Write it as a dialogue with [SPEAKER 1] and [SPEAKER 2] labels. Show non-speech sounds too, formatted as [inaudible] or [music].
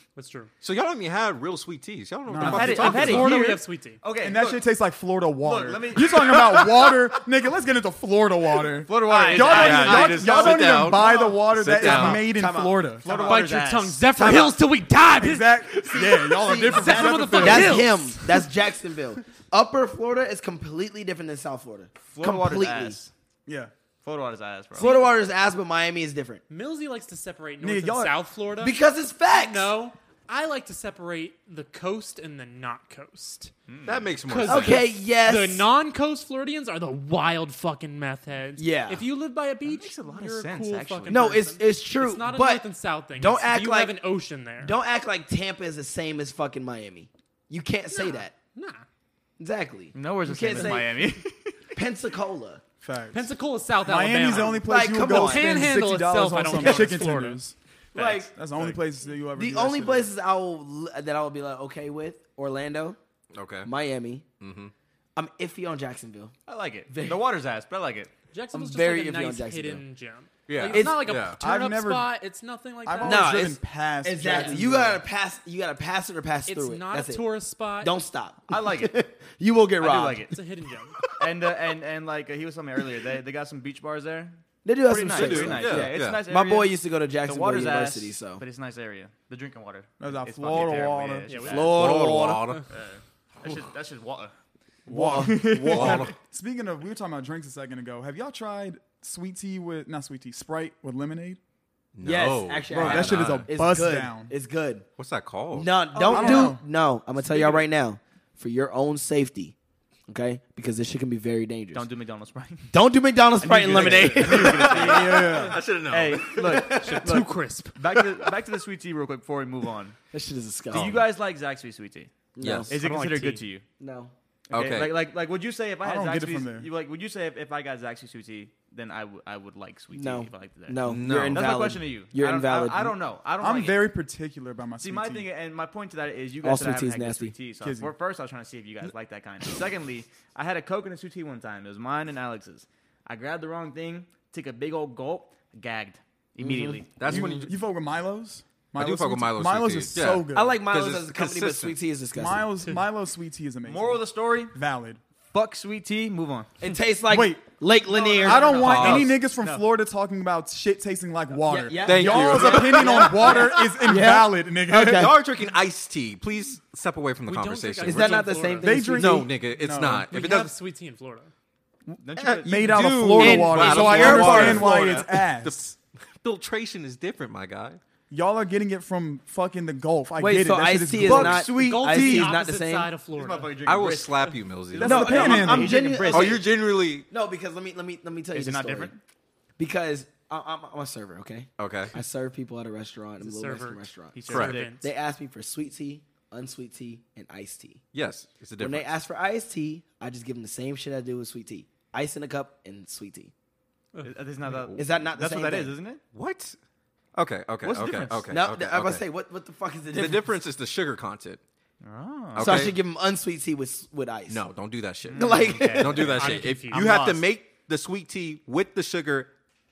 [SPEAKER 1] That's true.
[SPEAKER 2] So y'all don't even have real sweet teas. Y'all don't
[SPEAKER 3] Nah.
[SPEAKER 2] know what
[SPEAKER 4] I've
[SPEAKER 2] the
[SPEAKER 4] had
[SPEAKER 2] fuck
[SPEAKER 4] it- I've
[SPEAKER 2] you're
[SPEAKER 4] had it
[SPEAKER 2] talking
[SPEAKER 1] Florida, we
[SPEAKER 4] here-
[SPEAKER 1] have sweet tea.
[SPEAKER 4] okay,
[SPEAKER 3] and that
[SPEAKER 4] look,
[SPEAKER 3] shit tastes like Florida water.
[SPEAKER 4] let me-
[SPEAKER 3] You're talking about water, nigga. Let's get into Florida water.
[SPEAKER 4] Florida water
[SPEAKER 3] Y'all
[SPEAKER 4] is
[SPEAKER 3] don't,
[SPEAKER 4] ass.
[SPEAKER 3] even-
[SPEAKER 2] yeah,
[SPEAKER 3] y'all-
[SPEAKER 2] just
[SPEAKER 3] y'all
[SPEAKER 2] sit
[SPEAKER 3] don't even
[SPEAKER 2] down.
[SPEAKER 3] buy the water
[SPEAKER 2] Sit
[SPEAKER 3] that is
[SPEAKER 2] down.
[SPEAKER 3] made in
[SPEAKER 4] Time out.
[SPEAKER 3] Florida.
[SPEAKER 4] Florida water
[SPEAKER 1] Bite
[SPEAKER 4] is
[SPEAKER 1] your
[SPEAKER 4] ass.
[SPEAKER 1] tongue, Zephyr Hills till we die. bitch.
[SPEAKER 3] Exactly. Yeah, y'all are different.
[SPEAKER 1] Zach,
[SPEAKER 3] from
[SPEAKER 1] what
[SPEAKER 3] Jacksonville.
[SPEAKER 1] the fuck
[SPEAKER 5] That's
[SPEAKER 1] Hills.
[SPEAKER 5] him. [laughs] That's Jacksonville. Upper Florida is completely different than South Florida.
[SPEAKER 4] Florida water's
[SPEAKER 5] completely.
[SPEAKER 4] ass.
[SPEAKER 3] Yeah.
[SPEAKER 4] Florida water's ass, bro.
[SPEAKER 5] Florida water is ass, but Miami is different
[SPEAKER 1] Millsy likes to separate
[SPEAKER 3] Nigga,
[SPEAKER 1] North
[SPEAKER 3] y'all-
[SPEAKER 1] and South Florida.
[SPEAKER 5] because it's facts.
[SPEAKER 1] no, I like to separate the coast and the not coast.
[SPEAKER 2] That makes more
[SPEAKER 1] 'Cause-
[SPEAKER 2] sense.
[SPEAKER 5] Okay. Yes.
[SPEAKER 1] The non-coast Floridians are the wild fucking meth heads.
[SPEAKER 5] Yeah.
[SPEAKER 1] If you live by a beach,
[SPEAKER 4] makes a lot of
[SPEAKER 1] you're
[SPEAKER 4] sense,
[SPEAKER 1] cool
[SPEAKER 4] actually.
[SPEAKER 1] fucking
[SPEAKER 5] No,
[SPEAKER 1] person.
[SPEAKER 5] it's it's true.
[SPEAKER 1] It's not a
[SPEAKER 5] but
[SPEAKER 1] north and south thing.
[SPEAKER 5] don't
[SPEAKER 1] It's-
[SPEAKER 5] act
[SPEAKER 1] you
[SPEAKER 5] like-
[SPEAKER 1] have an ocean there.
[SPEAKER 5] don't act like Tampa is the same as fucking Miami. You can't say that.
[SPEAKER 1] Nah.
[SPEAKER 5] Exactly.
[SPEAKER 4] Nowhere's
[SPEAKER 5] you
[SPEAKER 4] the same
[SPEAKER 5] can't
[SPEAKER 4] as
[SPEAKER 5] say
[SPEAKER 4] [laughs] Miami.
[SPEAKER 5] Pensacola.
[SPEAKER 3] Facts.
[SPEAKER 1] Pensacola, South
[SPEAKER 3] Miami's
[SPEAKER 1] Alabama.
[SPEAKER 3] the only place
[SPEAKER 5] Like,
[SPEAKER 3] you
[SPEAKER 5] come
[SPEAKER 3] would go
[SPEAKER 5] on.
[SPEAKER 3] spend
[SPEAKER 1] Panhandle
[SPEAKER 3] sixty dollars
[SPEAKER 1] itself, I
[SPEAKER 3] on
[SPEAKER 1] don't
[SPEAKER 3] some
[SPEAKER 1] count as
[SPEAKER 3] chicken
[SPEAKER 1] Florida.
[SPEAKER 3] tenders.
[SPEAKER 5] Like
[SPEAKER 3] That's the only place that you ever. do
[SPEAKER 5] the
[SPEAKER 3] that
[SPEAKER 5] only
[SPEAKER 3] shit in.
[SPEAKER 5] places I will that I will be like okay with Orlando,
[SPEAKER 2] Okay.
[SPEAKER 5] Miami. I'm iffy on Jacksonville.
[SPEAKER 4] I like it. The water's ass, but I like it.
[SPEAKER 1] Jacksonville's
[SPEAKER 5] I'm
[SPEAKER 1] just
[SPEAKER 5] very
[SPEAKER 1] like a
[SPEAKER 5] iffy on
[SPEAKER 1] nice
[SPEAKER 5] Jacksonville.
[SPEAKER 1] hidden gem.
[SPEAKER 2] Yeah.
[SPEAKER 1] Like, it's,
[SPEAKER 2] It's-
[SPEAKER 1] not like a
[SPEAKER 2] yeah.
[SPEAKER 1] turn
[SPEAKER 3] I've
[SPEAKER 1] up
[SPEAKER 3] never-
[SPEAKER 1] spot. It's nothing like
[SPEAKER 3] I've
[SPEAKER 1] that.
[SPEAKER 3] always
[SPEAKER 5] No,
[SPEAKER 3] driven
[SPEAKER 5] it's-
[SPEAKER 3] past.
[SPEAKER 5] You
[SPEAKER 3] Jacksonville.
[SPEAKER 5] gotta pass. You gotta pass it or pass
[SPEAKER 1] It's
[SPEAKER 5] through it.
[SPEAKER 1] not
[SPEAKER 5] That's
[SPEAKER 1] a
[SPEAKER 5] it.
[SPEAKER 1] tourist spot.
[SPEAKER 5] Don't stop.
[SPEAKER 4] I like [laughs] it.
[SPEAKER 5] you will get
[SPEAKER 4] I do
[SPEAKER 5] robbed.
[SPEAKER 4] like it.
[SPEAKER 1] It's a hidden
[SPEAKER 5] [laughs]
[SPEAKER 1] gem.
[SPEAKER 4] And uh, and and like uh, he was telling me earlier, they they got some beach bars there.
[SPEAKER 5] They do have some
[SPEAKER 4] Pretty nice.
[SPEAKER 5] shit.
[SPEAKER 4] Pretty
[SPEAKER 2] do.
[SPEAKER 4] nice.
[SPEAKER 2] Yeah,
[SPEAKER 4] Yeah, it's
[SPEAKER 2] yeah.
[SPEAKER 4] a nice. Area.
[SPEAKER 5] My boy used to go to
[SPEAKER 4] The
[SPEAKER 5] Jacksonville
[SPEAKER 4] water's
[SPEAKER 5] University,
[SPEAKER 4] ass,
[SPEAKER 5] so
[SPEAKER 4] but it's a nice area. The drinking water.
[SPEAKER 3] That's our
[SPEAKER 4] It's fucking
[SPEAKER 3] Florida
[SPEAKER 4] terrible.
[SPEAKER 3] water.
[SPEAKER 4] Yeah, it's
[SPEAKER 1] Yeah,
[SPEAKER 4] just
[SPEAKER 1] we-
[SPEAKER 4] bad.
[SPEAKER 2] Florida
[SPEAKER 5] Florida water.
[SPEAKER 2] water.
[SPEAKER 4] That's just that's just water.
[SPEAKER 5] [laughs]
[SPEAKER 2] Water.
[SPEAKER 3] Speaking of, we were talking about drinks a second ago. Have y'all tried sweet tea with not sweet tea, Sprite with lemonade?
[SPEAKER 5] Yes,
[SPEAKER 2] No.
[SPEAKER 5] actually,
[SPEAKER 3] Bro,
[SPEAKER 5] I
[SPEAKER 3] that
[SPEAKER 5] have
[SPEAKER 3] shit is
[SPEAKER 5] not.
[SPEAKER 3] a
[SPEAKER 5] It's
[SPEAKER 3] bust
[SPEAKER 5] good.
[SPEAKER 3] down.
[SPEAKER 5] It's good.
[SPEAKER 2] What's that called?
[SPEAKER 5] No, don't
[SPEAKER 3] I don't
[SPEAKER 5] do.
[SPEAKER 3] know.
[SPEAKER 5] No, I'm gonna tell y'all right now, for your own safety, okay? Because this shit can be very dangerous.
[SPEAKER 4] Don't do McDonald's [laughs] Sprite.
[SPEAKER 5] Don't do McDonald's Sprite and lemonade.
[SPEAKER 3] [laughs] yeah.
[SPEAKER 2] I should have known.
[SPEAKER 4] [laughs] hey, look,
[SPEAKER 1] Too crisp.
[SPEAKER 4] back to the, back to the sweet tea real quick before we move on.
[SPEAKER 5] that shit is
[SPEAKER 4] Do
[SPEAKER 5] disgusting.
[SPEAKER 4] you guys like Zaxby's sweet tea?
[SPEAKER 2] Yes.
[SPEAKER 4] Is it
[SPEAKER 1] I don't like
[SPEAKER 4] considered good to
[SPEAKER 1] tea.
[SPEAKER 4] you?
[SPEAKER 5] no.
[SPEAKER 2] Okay.
[SPEAKER 4] Like like like would you say if I
[SPEAKER 3] I
[SPEAKER 4] had
[SPEAKER 3] don't get it from there.
[SPEAKER 4] Zaxby's, you like would you say if, if I got Zaxby's sweet tea, then I would I would like sweet
[SPEAKER 5] No.
[SPEAKER 4] tea if I liked it there?
[SPEAKER 5] No.
[SPEAKER 2] No.
[SPEAKER 5] You're
[SPEAKER 2] That's
[SPEAKER 5] invalid.
[SPEAKER 4] That's my question to you.
[SPEAKER 5] You're
[SPEAKER 4] I don't,
[SPEAKER 5] invalid.
[SPEAKER 4] I, I don't know. I don't.
[SPEAKER 3] I'm
[SPEAKER 4] like it.
[SPEAKER 3] very particular about my
[SPEAKER 4] See,
[SPEAKER 3] sweet
[SPEAKER 4] my
[SPEAKER 3] tea.
[SPEAKER 4] thing and my point to that is you
[SPEAKER 5] All
[SPEAKER 4] guys said
[SPEAKER 5] sweet
[SPEAKER 4] I haven't
[SPEAKER 5] tea's
[SPEAKER 4] had good
[SPEAKER 5] nasty.
[SPEAKER 4] sweet tea. So
[SPEAKER 3] Kizzy.
[SPEAKER 4] for- first, I was trying to see if you guys like that kind. Secondly, I had a coconut sweet tea one time. It was mine and Alex's. I grabbed the wrong thing, took a big old gulp, gagged immediately.
[SPEAKER 5] Mm-hmm.
[SPEAKER 2] That's
[SPEAKER 3] you,
[SPEAKER 2] when you.
[SPEAKER 3] you fuck with Milo's?
[SPEAKER 2] I do
[SPEAKER 3] Milo's
[SPEAKER 2] fuck
[SPEAKER 3] sweet
[SPEAKER 2] with
[SPEAKER 3] tea?
[SPEAKER 2] Milo's sweet
[SPEAKER 3] Milo's
[SPEAKER 2] tea.
[SPEAKER 3] is
[SPEAKER 2] Yeah.
[SPEAKER 3] so good.
[SPEAKER 5] I like Milo's as
[SPEAKER 2] Because
[SPEAKER 5] a
[SPEAKER 2] it's
[SPEAKER 5] company, but
[SPEAKER 2] consistent.
[SPEAKER 5] sweet tea is disgusting.
[SPEAKER 3] Milo's. Milo's sweet tea is amazing.
[SPEAKER 4] Moral of the story:
[SPEAKER 3] valid.
[SPEAKER 4] fuck sweet tea. Move on.
[SPEAKER 5] It tastes like
[SPEAKER 3] Wait.
[SPEAKER 5] Lake Lanier.
[SPEAKER 3] I don't want
[SPEAKER 2] Pause.
[SPEAKER 3] any niggas from Florida talking about shit tasting like water.
[SPEAKER 5] yeah.
[SPEAKER 2] Thank
[SPEAKER 3] Y'all's
[SPEAKER 2] you.
[SPEAKER 3] opinion on [laughs] water is invalid, nigga.
[SPEAKER 5] Okay.
[SPEAKER 2] Y'all are drinking iced tea. Please step away from the
[SPEAKER 1] We don't drink
[SPEAKER 2] conversation.
[SPEAKER 1] iced
[SPEAKER 5] Is
[SPEAKER 1] We're
[SPEAKER 5] that
[SPEAKER 1] from
[SPEAKER 5] not the
[SPEAKER 1] Florida.
[SPEAKER 5] same thing?
[SPEAKER 3] They
[SPEAKER 5] as sweet
[SPEAKER 3] drink-
[SPEAKER 5] tea?
[SPEAKER 2] no, nigga, it's
[SPEAKER 3] No.
[SPEAKER 2] not. If
[SPEAKER 1] We
[SPEAKER 2] it
[SPEAKER 1] have
[SPEAKER 2] doesn't,
[SPEAKER 1] sweet tea in Florida.
[SPEAKER 4] Don't
[SPEAKER 2] Eh,
[SPEAKER 4] you-
[SPEAKER 3] Made out of
[SPEAKER 2] do.
[SPEAKER 3] Florida
[SPEAKER 2] In-
[SPEAKER 3] water,
[SPEAKER 2] out of
[SPEAKER 3] so I
[SPEAKER 2] Florida
[SPEAKER 3] understand why
[SPEAKER 2] water.
[SPEAKER 3] it's ass.
[SPEAKER 2] The filtration is different, my guy.
[SPEAKER 3] Y'all are getting it from fucking the Gulf. I
[SPEAKER 5] Wait,
[SPEAKER 3] get it.
[SPEAKER 5] so
[SPEAKER 3] That shit
[SPEAKER 5] iced tea is
[SPEAKER 3] gross.
[SPEAKER 5] not
[SPEAKER 3] sweet
[SPEAKER 1] Gold
[SPEAKER 5] iced
[SPEAKER 3] tea.
[SPEAKER 1] tea,
[SPEAKER 5] is
[SPEAKER 1] opposite
[SPEAKER 5] not the same.
[SPEAKER 1] side of Florida.
[SPEAKER 4] Motherfucker
[SPEAKER 2] I will
[SPEAKER 4] drinking
[SPEAKER 2] slap you, Millsy.
[SPEAKER 5] No,
[SPEAKER 3] That's the
[SPEAKER 5] no, I'm,
[SPEAKER 3] panhandle.
[SPEAKER 5] I'm
[SPEAKER 3] You're
[SPEAKER 4] drinking
[SPEAKER 5] genuinely.
[SPEAKER 4] brisk.
[SPEAKER 2] oh, you're genuinely
[SPEAKER 5] No, because let me let me let me tell you.
[SPEAKER 4] Is
[SPEAKER 5] the
[SPEAKER 4] it not
[SPEAKER 5] story.
[SPEAKER 4] different? Oh.
[SPEAKER 5] Because I, I'm, I'm a server, okay?
[SPEAKER 2] okay.
[SPEAKER 5] I serve people at a restaurant, a
[SPEAKER 1] He's a
[SPEAKER 5] little
[SPEAKER 1] server.
[SPEAKER 5] Western restaurant.
[SPEAKER 4] He's
[SPEAKER 2] Correct.
[SPEAKER 4] correct.
[SPEAKER 5] They asked me for sweet tea, unsweet tea, and iced tea.
[SPEAKER 2] Yes, it's a
[SPEAKER 5] When
[SPEAKER 2] difference.
[SPEAKER 5] they ask for iced tea, I just give them the same shit I do with sweet tea: ice in a cup and sweet tea.
[SPEAKER 4] Is Uh, not that?
[SPEAKER 5] Is that not the
[SPEAKER 4] That's
[SPEAKER 5] same
[SPEAKER 4] what that
[SPEAKER 5] thing?
[SPEAKER 4] is, isn't it?
[SPEAKER 2] what? Okay, okay,
[SPEAKER 4] What's the
[SPEAKER 2] okay,
[SPEAKER 4] difference?
[SPEAKER 2] okay.
[SPEAKER 5] No,
[SPEAKER 2] okay,
[SPEAKER 5] I was
[SPEAKER 2] okay.
[SPEAKER 5] say what what the fuck is the
[SPEAKER 2] the
[SPEAKER 5] difference?
[SPEAKER 2] difference is the sugar content.
[SPEAKER 4] Oh.
[SPEAKER 5] So I
[SPEAKER 2] okay?
[SPEAKER 5] should give them unsweet tea with with ice.
[SPEAKER 2] No, don't do that
[SPEAKER 5] [laughs]
[SPEAKER 2] shit.
[SPEAKER 5] like
[SPEAKER 2] don't do that
[SPEAKER 1] I'm
[SPEAKER 2] shit. If you
[SPEAKER 1] confused.
[SPEAKER 2] have to
[SPEAKER 4] lost.
[SPEAKER 2] make the sweet tea with the sugar